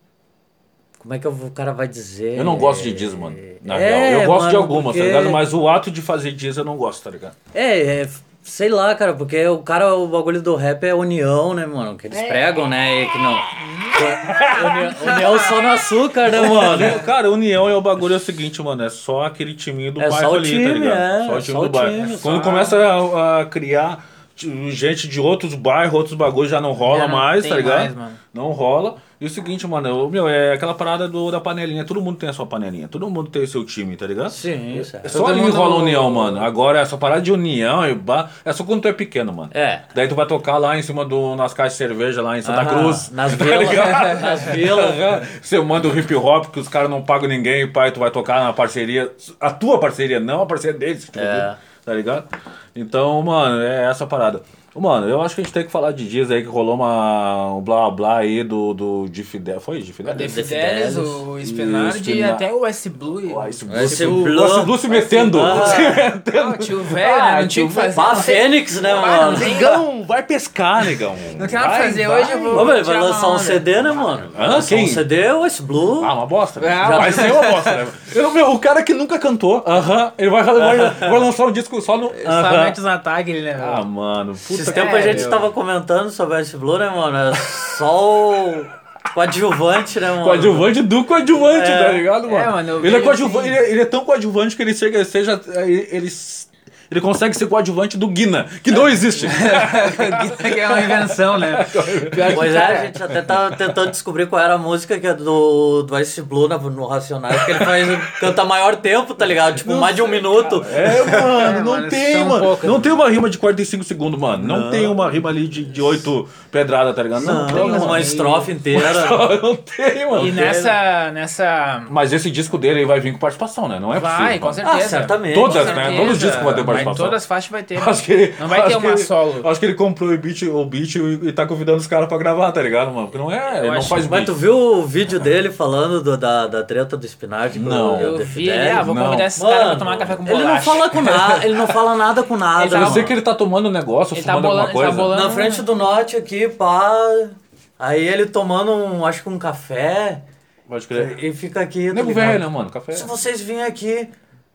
Como é que eu vou- o cara vai dizer? Eu não gosto de diz, mano. Na É, real. Eu gosto de mano, algumas, tá porque- ligado? Mas o ato de fazer diz eu não gosto, tá ligado? É, é, sei lá, cara, porque o cara, o bagulho do rap é união, né, mano? Que eles pregam, né? E que não. Que- uni- união só no açúcar, né, mano? Né, Cara, união é o bagulho é o seguinte, mano. É só aquele timinho do É bairro só o ali, tá time, ligado? é, só o é time só do o bairro. time, Quando só- começa a, a criar t- gente de outros bairros, outros bagulhos, já não rola É, não mais, tem tá ligado? mais, mano. Não rola. E o seguinte, mano, eu- meu, é aquela parada do, da panelinha. Todo mundo tem a sua panelinha. Todo mundo tem o seu time, tá ligado? Sim, é. certo. Só Todo ali mundo- um- rola união, mano. Agora, essa parada de união e bar... É só quando tu é pequeno, mano. É. Daí tu vai tocar lá em cima do... Nas caixas de cerveja lá em Santa Aham, Cruz. Nas tá vilas. ligado? nas vilas. Aham. Você manda o hip hop que os caras não pagam ninguém, pai, tu vai tocar na parceria, a tua parceria, não a parceria deles, tipo, É. tá ligado? Então, mano, é essa a parada. Mano, eu acho que a gente tem que falar de dias aí que rolou uma, um blá blá blá aí do, do de Fidel. Foi de Fidel? The Fidelis, Fidelis, o Spinardi e Spinardi. até o S Blue. O Ice Blue, Ice se- Blue. o Ice Blue se metendo. Ah. Se metendo. Ah, tio velho, né? Ah, Não tinha o que tio- fazer. Bah, não tem- Fênix, né, Ah, mano? Não tem não Negão, vai pescar, negão. Não tem nada pra fazer hoje, eu vou. Ô, velho, vai tirar uma lançar um onda. CD, né, mano? Hã? Vai lançar Quem? um CD, o Ice Blue. Ah, uma bosta? né? Ah, vai ser uma bosta, né? Eu, meu, o cara que nunca cantou, aham, ele vai, vai- vai lançar um disco só no. Só aham. mete os ataques, ele, né? meu? Ah, mano, puta Esses que tempos a gente meu. tava comentando sobre o Ice Blue, né, mano? É só o coadjuvante, né, mano? Coadjuvante do coadjuvante, É. tá ligado, mano? É, mano, eu ele, é vi coadjuvante, assim. ele, é- ele é tão coadjuvante que ele chega, seja. Ele, ele, ele consegue ser coadjuvante do Guina, que não existe. Que é uma invenção, né? Pior que, Pois é, cara, a né? gente até tava tentando descobrir qual era a música que é do, do Ice Blue na- no Racionais, que ele faz cantar maior tempo, tá ligado? Tipo, mais de um minuto. É, mano, É, não mano, tem, são mano. poucas, não né? tem uma rima de 45 segundos, mano. assim. Não, tem uma rima ali de, de 8 pedradas, tá ligado? Não, Não, tem, mano. Ah, uma estrofe inteira. Não tem, mano. E né? nessa. nessa... Mas esse disco dele aí vai vir com participação, né? Não é possível. Vai, com mano. certeza. Ah, certamente. Todas, Com né? certeza. Todos os discos vão ter Mas participação. Todas as faixas vai ter. né? Acho que ele, Não vai acho ter que uma ele- solo. Acho que ele comprou o beat, o beat e, e tá convidando os caras pra gravar, tá ligado, mano? Porque não é, ele não acho- faz Mas beat. tu viu o vídeo dele falando do- da, da treta do Spinard? com Não. o Eu The vi ele, Fidelis? ah, vou Não. convidar esses Mano, caras pra tomar café com bolacha. Ele não fala com nada, ele não fala nada com nada. Ele tava- Eu mano. sei que ele tá tomando um negócio, Ele tá fumando bolando- alguma coisa. ele tá bolando- Na frente do norte aqui, pá. Aí ele tomando um, acho que um café Pode crer. e fica aqui. tá Nego ligado? velho, né, mano? Café. Se vocês virem aqui,